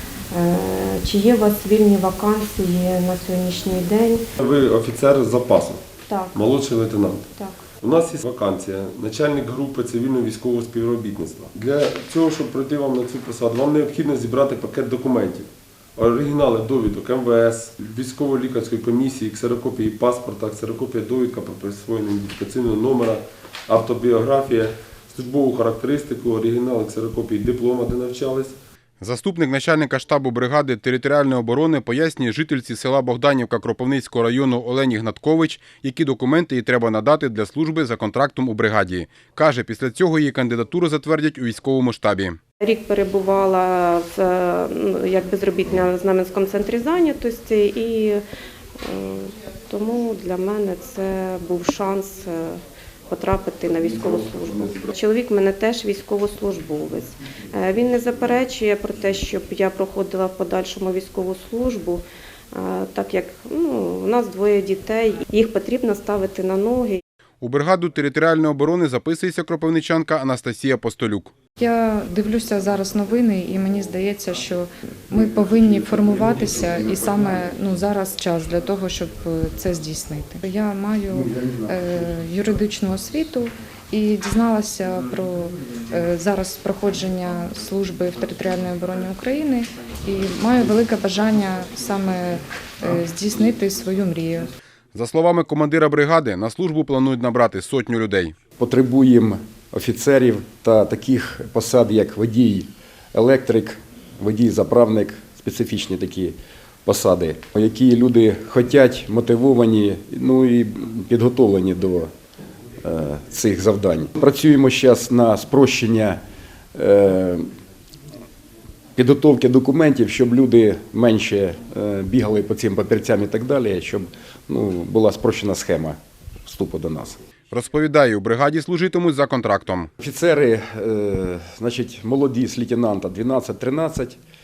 Е, Чи є у вас вільні вакансії на сьогоднішній день? Ви офіцер запасу, Так, молодший лейтенант. так. У нас є вакансія, начальник групи цивільного військового співробітництва. Для цього, щоб пройти вам на цю посаду, вам необхідно зібрати пакет документів. Оригінали довідок МВС, військово-лікарської комісії, ксерокопії паспорта, ксерокопія довідка про присвоєння ідентифікаційного номера, автобіографія, службову характеристику, оригінали ксерокопії диплома, де навчались. Заступник начальника штабу бригади територіальної оборони пояснює жительці села Богданівка Кропивницького району Олені Гнаткович, які документи їй треба надати для служби за контрактом у бригаді. Каже, після цього її кандидатуру затвердять у військовому штабі. Рік перебувала в е, як безробітна в Знаменському центрі зайнятості, і е, тому для мене це був шанс е, потрапити на військову службу. Чоловік мене теж військовослужбовець. Е, Він не заперечує про те, щоб я проходила в подальшому військову службу. е, Так як ну, у нас двоє дітей, їх потрібно ставити на ноги. У бригаду територіальної оборони записується кропивничанка Анастасія Постолюк. Я дивлюся зараз новини, і мені здається, що ми повинні формуватися, і саме ну зараз час для того, щоб е, це здійснити. Я маю е, юридичну освіту і дізналася про е, зараз проходження служби в територіальній обороні України і маю велике бажання саме е, здійснити свою мрію. За словами командира бригади, на службу планують набрати сотню людей. Потребуємо офіцерів та таких посад, як водій, електрик, водій, заправник, специфічні такі посади, які люди хочуть, мотивовані, ну і підготовлені до е, цих завдань. Працюємо зараз на спрощення е, підготовки документів, щоб люди менше е, бігали по цим папірцям і так далі, щоб ну, була спрощена схема вступу до нас. Розповідає, у бригаді служитимуть за контрактом. Офіцери, е, значить, молоді з лейтенанта 12-13, а